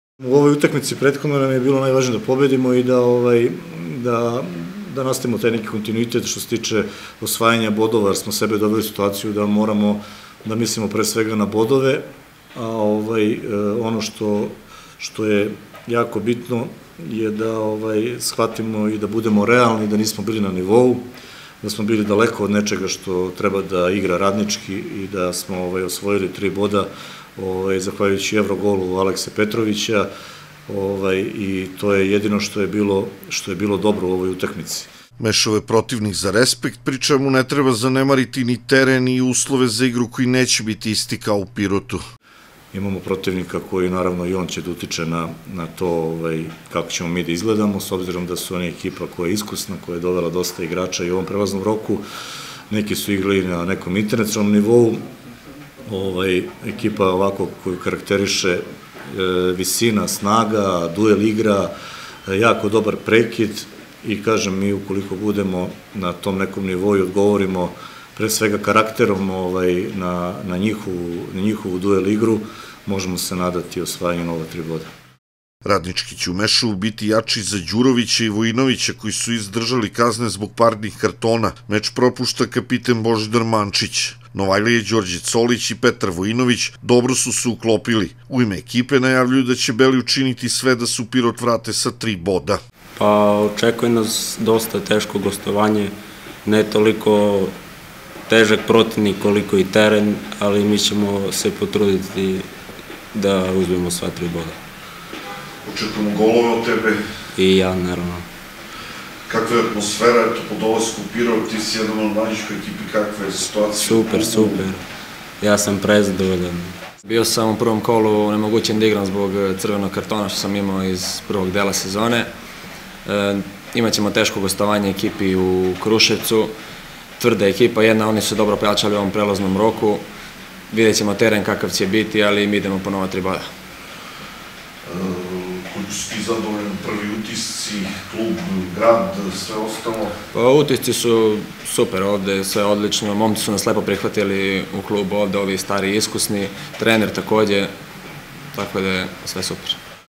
U ovoj utakmici prethodno nam je bilo najvažnije da pobedimo i da ovaj da da nastavimo taj neki kontinuitet što se tiče osvajanja bodova, jer smo sebe dobili situaciju da moramo da mislimo pre svega na bodove, a ovaj, e, ono što, što je jako bitno je da ovaj, shvatimo i da budemo realni, da nismo bili na nivou, da smo bili daleko od nečega što treba da igra radnički i da smo ovaj, osvojili tri boda ovaj, zahvaljujući Evrogolu Alekse Petrovića ovaj, i to je jedino što je bilo, što je bilo dobro u ovoj utakmici. Mešove protivnik za respekt, pri čemu ne treba zanemariti ni teren i uslove za igru koji neće biti isti kao u Pirotu. Imamo protivnika koji naravno i on će da utiče na, na to ovaj, kako ćemo mi da izgledamo, s obzirom da su oni ekipa koja je iskusna, koja je dovela dosta igrača i u ovom prelaznom roku. Neki su igrali na nekom internacionalnom nivou, ovaj, ekipa ovako koju karakteriše e, visina, snaga, duel igra, e, jako dobar prekid i kažem mi ukoliko budemo na tom nekom nivou i odgovorimo pre svega karakterom ovaj, na, na, njihovu, na njihovu duel igru, možemo se nadati osvajanju nova tri boda. Radnički će u Mešovu biti jači za Đurovića i Vojinovića koji su izdržali kazne zbog parnih kartona. Meč propušta kapiten Božidar Mančić. Novajlije Đorđe Colić i Petar Vojinović dobro su se uklopili. U ime ekipe najavljuju da će Beli učiniti sve da su Pirot vrate sa tri boda. Pa očekuje nas dosta teško gostovanje, ne toliko težak protivnik koliko i teren, ali mi ćemo se potruditi da uzmemo sva tri boda. Očekujemo golove od tebe. I ja, naravno. Kakva je atmosfera, eto, po dolasku u Pirot, ti si jedan od mlađih ekipi, kakva je situacija? Super, super. Ja sam prezadovoljan. Bio sam u prvom kolu nemogućen da igram zbog crvenog kartona što sam imao iz prvog dela sezone. E, imaćemo teško gostovanje ekipi u Kruševcu. Tvrda ekipa, jedna, oni su dobro pojačali u ovom prelaznom roku. Vidjet ćemo teren kakav će biti, ali mi idemo po nova tri boda. E, koliko su ti zadovoljni prvi utisci, klub, grad, sve ostalo? Pa utisci su super ovde, sve odlično. Momci su nas lepo prihvatili u klubu ovde, ovi stari iskusni. Trener takođe, tako da je sve super.